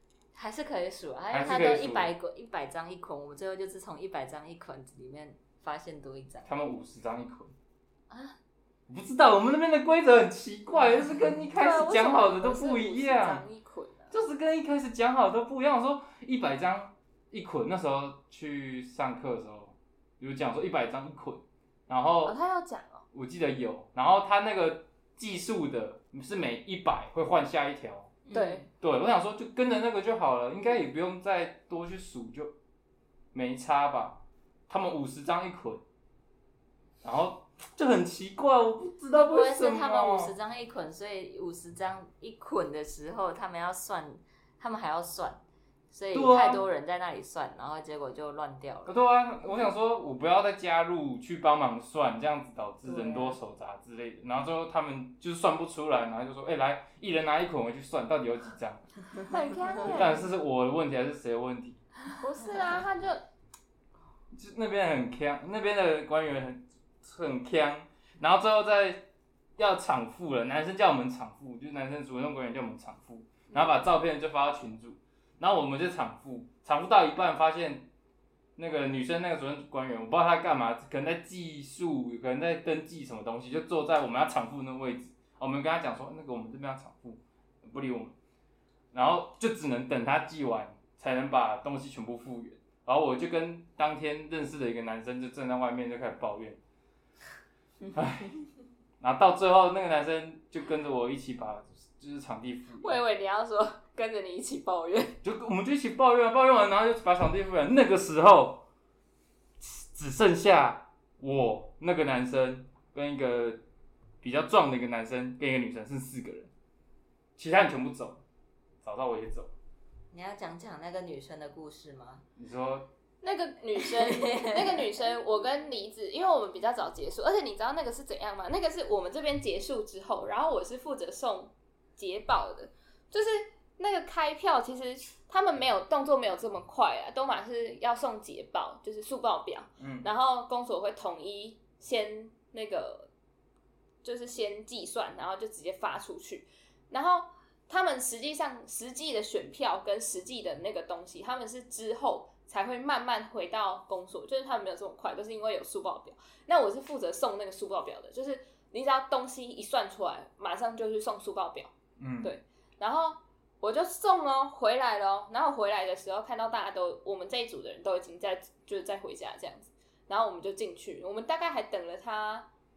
还是可以数啊，因还为是他可以都数一百捆，一百张一捆，我们最后就是从一百张一捆里面发现多一张。他们五十张一捆啊我不知道我们那边的规则很奇 怪，就是跟一对开啊始讲好的都不一样，为什么我是50张一捆啊就是跟一开始讲好的都不一样。我说一百张一捆，那时候去上课的时候有讲说一百张一捆，然后哦，他要讲哦，我记得有，然后他那个计数的是每一百会换下一条，对对我想说就跟着那个就好了，应该也不用再多去数，就没差吧。他们五十张一捆，然后就很奇怪，我不知道不会为什是么他们五十张一捆，所以五十张一捆的时候，他们要算，他们还要算，所以对啊太多人在那里算，然后结果就乱掉了。对啊，我想说，我不要再加入去帮忙算，这样子导致人多手杂之类的。然后最后他们就算不出来，然后就说：“哎、来，一人拿一捆回去算，到底有几张？”很干但耶，是是我的问题还是谁的问题？不是啊，他就就那边很呛，那边的官员很很呛，然后最后再要偿付了，男生叫我们偿付，就是男生主任官员叫我们偿付，然后把照片就发到群组，然后我们就偿付，偿付到一半发现那个女生那个主任官员，我不知道她干嘛，可能在计数，可能在登记什么东西，就坐在我们要偿付那个位置，我们跟她讲说那个我们这边要偿付，不理我们，然后就只能等她寄完才能把东西全部复原。然后我就跟当天认识的一个男生就站在外面就开始抱怨，唉，然后到最后那个男生就跟着我一起把就是场地复我以原，为你要说跟着你一起抱怨，就我们就一起抱怨，抱怨完然后就把场地复原。那个时候只剩下我那个男生跟一个比较壮的一个男生跟一个女生是四个人，其他人全部走，找到我也走。你要讲讲那个女生的故事吗？你说那个女生，那个女生，我跟梨子，因为我们比较早结束，而且你知道那个是怎样吗？那个是我们这边结束之后，然后我是负责送捷报的，就是那个开票，其实他们没有动作没有这么快啊，都马是要送捷报，就是速报表，嗯然后公所会统一先那个，就是先计算，然后就直接发出去。然后他们实际上实际的选票跟实际的那个东西，他们是之后才会慢慢回到公所，就是他们没有这么快，都是因为有速报表。那我是负责送那个速报表的，就是你只要东西一算出来，马上就去送速报表。嗯对然后我就送了回来了哦，然后回来的时候看到大家都，我们这一组的人都已经在就是在回家这样子，然后我们就进去，我们大概还等了他